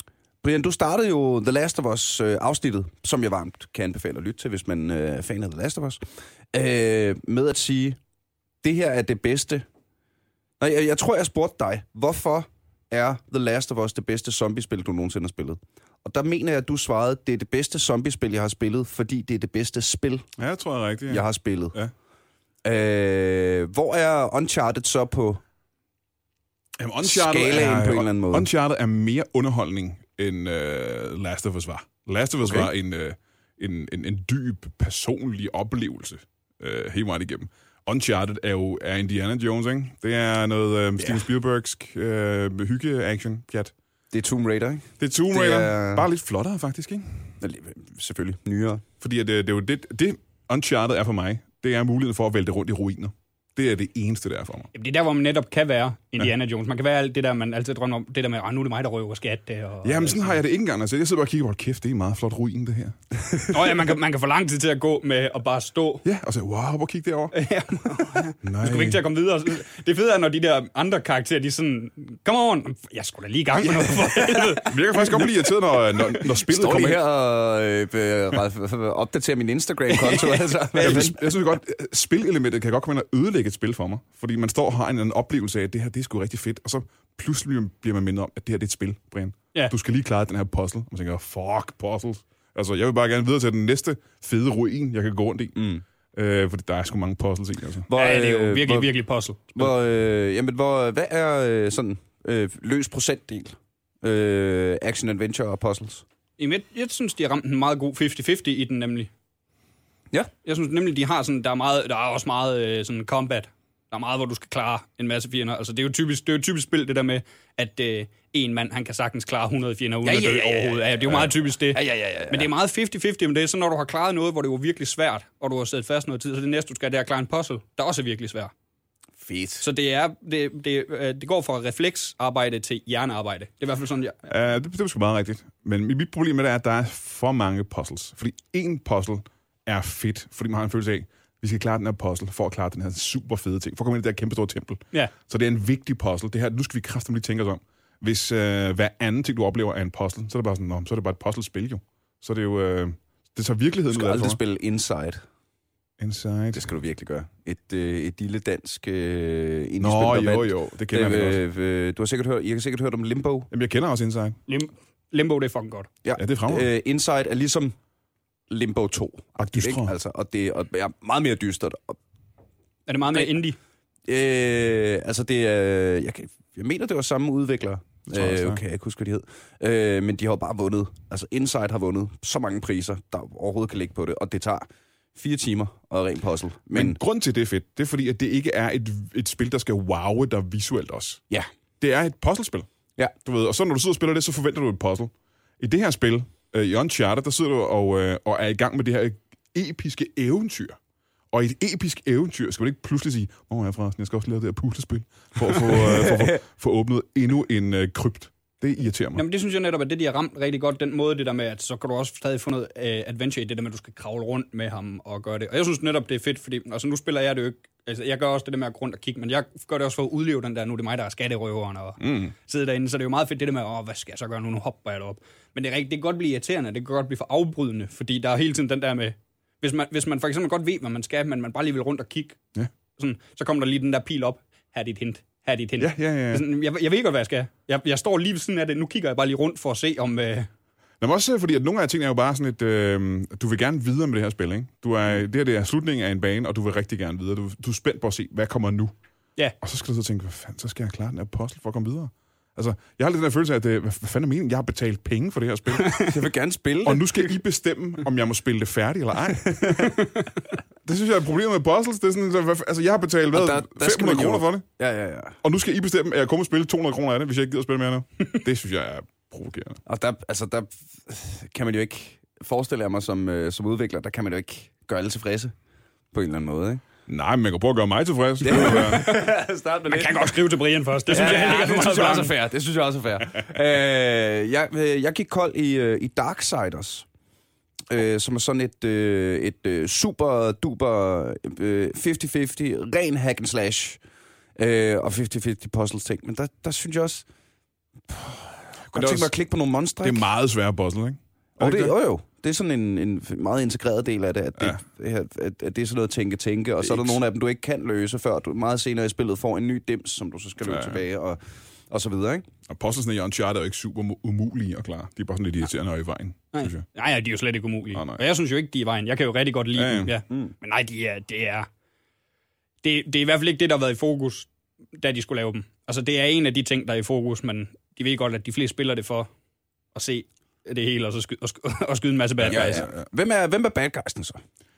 Brian, du startede jo The Last of Us øh, afsnittet, som jeg varmt kan anbefale at lytte til, hvis man øh, er fan af The Last of Us, øh, med at sige, det her er det bedste. Nej, jeg, jeg tror, jeg spurgte dig, hvorfor er The Last of Us det bedste zombiespil, du nogensinde har spillet? Og der mener jeg, at du svarede, det er det bedste zombiespil, jeg har spillet, fordi det er det bedste spil, Ja, det tror jeg er rigtigt. jeg Ja. har spillet. Ja. Øh, hvor er Uncharted så på? Jamen, Skalaen på en eller anden måde. Uncharted er mere underholdning, end uh, Last of Us var. Last of Us okay. Okay. var en, uh, en, en, en dyb, personlig oplevelse uh, hele vejen igennem. Uncharted er jo er Indiana Jones, ikke? Det er noget uh, Steven Ja. Spielbergsk uh, hygge-action-pjat. Det er Tomb Raider, ikke? Det er Tomb Det Raider. er- Bare lidt flottere, faktisk, ikke? Eller, Selvfølgelig. Nyere. Fordi at, øh, det er jo det, det Uncharted er for mig, det er muligheden for at vælte rundt i ruiner. Det er det eneste, der er for mig. Jamen, det er der, hvor man netop kan være Indiana Jones. Man kan være alt det der, man altid drømmer om. Det der med, at nu er det mig, der røver skat. øh, Og, Jamen, sådan har jeg det ikke engang. Altså, jeg sidder bare og kigger på, kæft, det er en meget flot ruin, det her. Nå ja, man kan, man kan få lang tid til at gå med og bare stå. Ja, og så, wow, hvor kig derovre. Nej. Du skal ikke til at komme videre. Det fede er, når de der andre karakterer, de er sådan, kom on, jeg skulle da lige i gang med noget for helvede. Men jeg kan faktisk godt blive irriteret, når, når, når spillet Står lige kommer her og øh, øh, ret- opdaterer min Instagram-konto. altså. Jeg, jeg synes godt, øh, spilelementet kan godt komme ind og ødelægge et spil for mig. Fordi man står og har en eller anden oplevelse af, at det her det er sgu rigtig fedt. Og så pludselig bliver- bliver man mindet om, at det her det er et spil, Brian. Ja. Du skal lige klare den her puzzle. Og man tænker, fuck puzzles. Altså, jeg vil bare gerne videre til den næste fede ruin, jeg kan gå rundt i. Mm. Øh, fordi der er sgu mange puzzles i, altså. Hvor, Ja, det er øh, jo virkelig, hvor, virkelig puzzle. Hvor, øh, jamen, hvor, hvad er øh, sådan øh, løs procentdel? Øh, action, adventure og puzzles. Jamen, jeg, jeg synes, de har ramt en meget god 50-50 i den nemlig. Ja. Jeg synes nemlig, de har sådan, der er, meget, der er også meget øh, sådan combat. Der er meget, hvor du skal klare en masse fjender. Altså, det er jo typisk, det er jo et typisk spil, det der med, at øh, en mand, han kan sagtens klare 100 fjender uden Ja, at ja, dø ja, ja, ja. overhovedet. Ja, det er jo meget typisk det. ja, ja. Men det er meget 50-50, men det er så, når du har klaret noget, hvor det jo er virkelig svært, og du har siddet fast noget tid, så det næste, du skal, det er at klare en puzzle, der også er virkelig svært. fedt. Så det, er, det, det, øh, det går fra refleksarbejde til hjernearbejde. Det er i hvert fald sådan, jeg... Uh, det, det er sgu meget rigtigt. Men mit mit problem med det er, at der er for mange puzzles. Fordi en puzzle er fedt, fordi man har en følelse af, vi skal klare den her puzzle for at klare den her super fede ting. For at komme ind i det der kæmpe store tempel. Ja. Så det er en vigtig puzzle. Det her, nu skal vi kraftigt lige tænke os om. Hvis øh, hver anden ting, du oplever, er en puzzle, så er det bare sådan, Nå, men så er det bare et puzzlespil jo. Så er det jo... Øh, det tager Du virkeligheden ud skal af det aldrig for mig. spille Inside. Inside. Det skal du virkelig gøre. Et, øh, et lille dansk øh, indiespil, Nå, der jo, vandt. jo. Det kender jeg godt. øh, øh, du har sikkert hørt, I har sikkert hørt om Limbo. Jamen, jeg kender også Inside. Lim, limbo, det er fucking godt. Ja, det er fremragende. Øh, Inside er ligesom Limbo 2. Og dystre. Ikke? Altså, og det er og, ja, meget mere dystert. Og, Er det meget mere indie? øh, altså, det er... Jeg, kan, jeg mener, det var samme udvikler. tror jeg også, det øh, er. okay, jeg kan ikke huske, hvad de hed. Øh, men de har jo bare vundet. Altså, Inside har vundet så mange priser, der overhovedet kan ligge på det. Og det tager fire timer og er ren puzzle. Men, Men, men grund til, det er fedt, det er fordi, at det ikke er et, et spil, der skal wowe dig visuelt også. ja, det er et puzzlespil. Ja. Du ved, og så når du sidder og spiller det, så forventer du et puzzle. I det her spil, øh, i Uncharted, der sidder du og, øh, og er i gang med det her episke eventyr. Og i et episk eventyr skal man ikke pludselig sige, åh, jeg, er forresten, jeg skal også lave det her puslespil, for at få, øh, for, for, for åbnet endnu en øh, krypt. Det irriterer mig. Jamen, det synes jeg netop, at det, de har ramt rigtig godt, den måde, det der med, at så kan du også stadig få noget uh, adventure i det der med, at du skal kravle rundt med ham og gøre det. Og jeg synes netop, det er fedt, fordi altså, nu spiller jeg det jo ikke. Altså, jeg gør også det der med at gå rundt og kigge, men jeg gør det også for at udleve den der, nu er det mig, der er skatterøveren og mm. sidde derinde. Så det er jo meget fedt det der med, åh, hvad skal jeg så gøre nu, nu hopper jeg derop. Men det, er rigtigt, det kan godt blive irriterende, det kan godt blive for afbrydende, fordi der er hele tiden den der med, hvis man, hvis man for eksempel godt ved, hvad man skal, men man bare lige vil rundt og kigge, Ja. sådan, så kommer der lige den der pil op, her er dit hint, her er dit hint. Ja, ja, ja, ja. Sådan, jeg, jeg ved ikke, godt, hvad jeg skal. Jeg, jeg står lige ved siden af det. Nu kigger jeg bare lige rundt for at se, om... Øh, Nå, men også øh, fordi, at nogle af tingene er jo bare sådan et, øh, du vil gerne videre med det her spil, ikke? Du er, det her det er slutningen af en bane, og du vil rigtig gerne videre. Du, du er spændt på at se, hvad kommer nu. ja, Og så skal du så tænke, hvad fanden, så skal jeg klare den her puzzle for at komme videre. Altså, jeg har lidt den her følelse af, at øh, hvad hvad fanden er meningen? Jeg har betalt penge for det her spil, jeg vil gerne spille og det. nu skal I bestemme, om jeg må spille det færdigt eller ej. det synes jeg er problemet med puzzles. Det er sådan, så hvad f- altså, jeg har betalt hvad, Og der- der skal 500 man jo- kroner for det, Ja, ja, ja. og nu skal I bestemme, at jeg kommer og spille 200 kroner af det, hvis jeg ikke gider at spille mere nu. Det synes jeg er provokerende. Og der, altså, der kan man jo ikke, forestille jeg mig som, øh, som udvikler, der kan man jo ikke gøre alle tilfredse på en eller anden måde, ikke? Nej, men man kan prøve at gøre mig tilfreds. Det kunne være- Start med man kan godt skrive til Brian først. Det synes ja, jeg heller ikke det synes jeg er også så er meget fair. Det synes jeg også er fair. øh, jeg, øh, jeg gik kold i, øh, i Darksiders, øh, som er sådan et, øh, et øh, super duper øh, 50-50, ren hack and slash øh, og 50-50 puzzles ting. Men der, der synes jeg også... Puh, jeg kunne det er godt tænke mig også- at klikke på nogle monstre. det ikke? er meget svære puzzle, ikke? Er Og det det, ikke jo, jo. Det er sådan en, en meget integreret del af det, at det, Ja. det her, at, at det er sådan noget tænke-tænke, og Det er så er der ikke- nogle af dem, du ikke kan løse, før du meget senere i spillet får en ny dims, som du så skal løbe Ja. ja. tilbage, og, og så videre, ikke? Og puzzlesne i Uncharted er jo ikke super mu- umulige at klare. De er bare sådan lidt irriterende og i vejen, synes jeg. Nej, nej, ja, de er jo slet ikke umulige. Nej, nej. Og jeg synes jo ikke, de er i vejen. Jeg kan jo rigtig godt lide Ja, Mm. ja. dem. Ja. Men nej, de er, det er... Det, det er i hvert fald ikke det, der har været i fokus, da de skulle lave dem. Altså, det er en af de ting, der er i fokus, men de ved godt, at de fleste spiller det for at se det hele, og så skyde, og skyde, og skyde en masse bad guys. ja. Hvem er, hvem er bad guysen så?